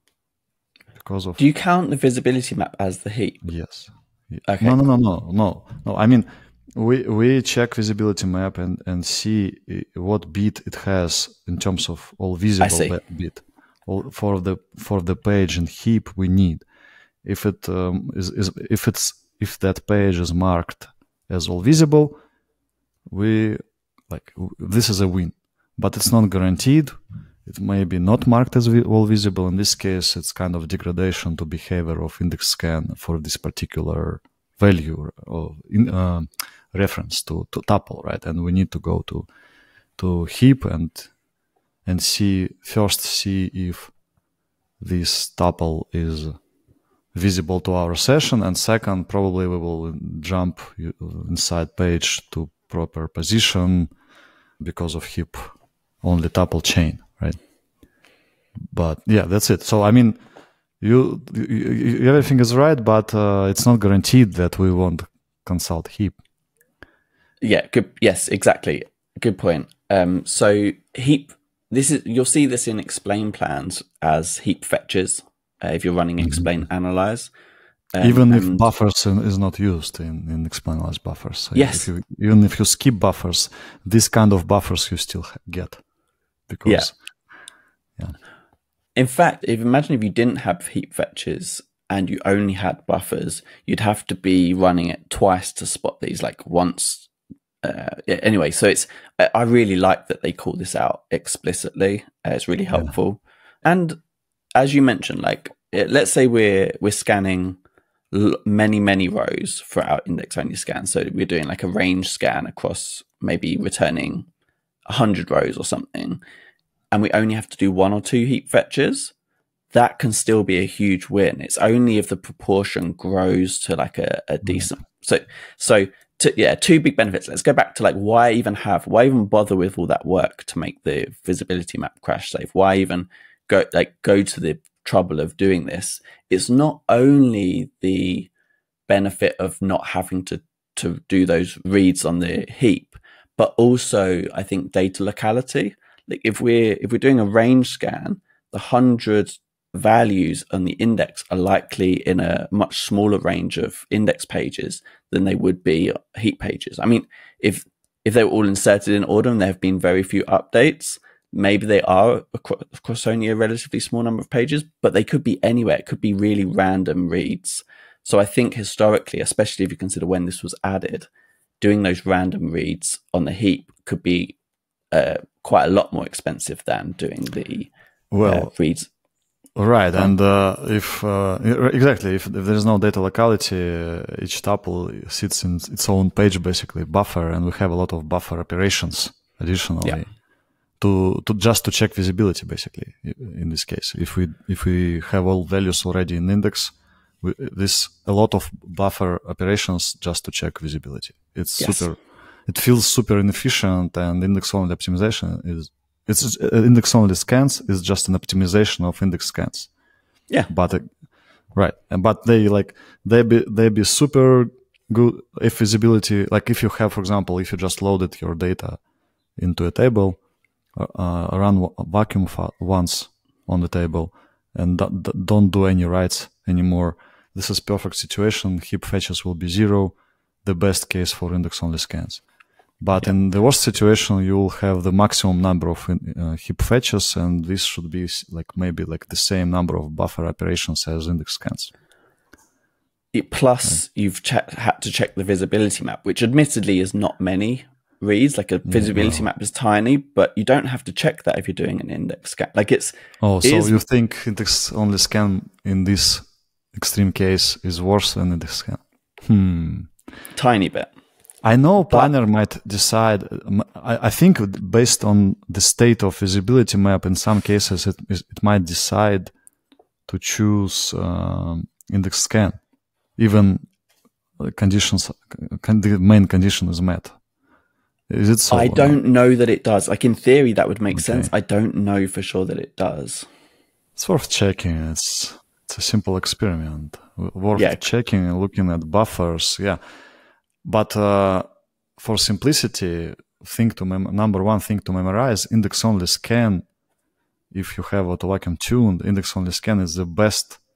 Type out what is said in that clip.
because of. Do you count the visibility map as the heap? Yes. Okay. No, no, no, no, no, no. I mean, we we check visibility map and and see what bit it has in terms of all visible bit. All, for the for the page and heap we need. if it um, is, is if it's if that page is marked as all visible, we like this is a win, but it's not guaranteed. It may be not marked as all visible. In this case, it's kind of degradation to behavior of index scan for this particular value or in, uh, reference to, to tuple, right? And we need to go to to heap and and see first see if this tuple is visible to our session. And second probably we will jump inside page to proper position because of heap only tuple chain right? But yeah that's it. So i mean you, you everything is right but uh, it's not guaranteed that we won't consult heap yeah good yes exactly. Good point. Um, so heap this is you'll see this in explain plans as heap fetches uh, if you're running mm-hmm. explain mm-hmm. analyze. Um, even if buffers is not used in, in explain analyze buffers. Yes. If you, even if you skip buffers, this kind of buffers you still get. Because, yeah. yeah. In fact, if imagine if you didn't have heap fetches and you only had buffers, you'd have to be running it twice to spot these, like once uh, anyway, so it's I really like that they call this out explicitly. Uh, it's really helpful. Yeah. And as you mentioned, like it, let's say we're we're scanning l- many many rows for our index only scan. So we're doing like a range scan across maybe returning hundred rows or something, and we only have to do one or two heap fetches. That can still be a huge win. It's only if the proportion grows to like a, a decent. So so to, yeah, two big benefits. Let's go back to like why even have why even bother with all that work to make the visibility map crash safe? Why even go like go to the trouble of doing this? It's not only the benefit of not having to to do those reads on the heap, but also I think data locality. Like if we're if we're doing a range scan, the hundred values on the index are likely in a much smaller range of index pages than they would be heap pages. I mean, if if they were all inserted in order and there have been very few updates, maybe they are across only a relatively small number of pages, but they could be anywhere. It could be really random reads. So I think historically, especially if you consider when this was added, doing those random reads on the heap could be uh, quite a lot more expensive than doing the well uh, reads Right, and uh, if uh, exactly if, if there is no data locality, uh, each tuple sits in its own page, basically buffer, and we have a lot of buffer operations additionally yeah. To to just to check visibility, basically. In this case, if we if we have all values already in index, we, this a lot of buffer operations just to check visibility. It's yes. super. It feels super inefficient, and index only optimization is it's uh, index only scans is just an optimization of index scans. Yeah. But uh, right, but they like they be they be super good if visibility like if you have for example if you just loaded your data into a table, uh, uh run vacuum once on the table and don't do any writes anymore. This is perfect situation. Heap fetches will be zero, the best case for index only scans. But yeah. in the worst situation, you will have the maximum number of uh, heap fetches, and this should be like maybe like the same number of buffer operations as index scans. It, plus, you've had to check the visibility map, which admittedly is not many reads. Like a visibility map is tiny, but you don't have to check that if you're doing an index scan. Like it's oh, so is, you think index only scan in this extreme case is worse than index scan? Hmm, tiny bit. I know planner might decide. I, I, think based on the state of visibility map, in some cases it, it might decide to choose um, index scan, even the conditions. The main condition is met. Is it so? I don't know that it does. Like in theory, that would make okay. sense. I don't know for sure that it does. It's worth checking. It's it's a simple experiment. Worth yeah. checking and looking at buffers. Yeah but uh, for simplicity, thing to mem- number one thing to memorize: index only scan. If you have auto vacuum tuned, index only scan is the best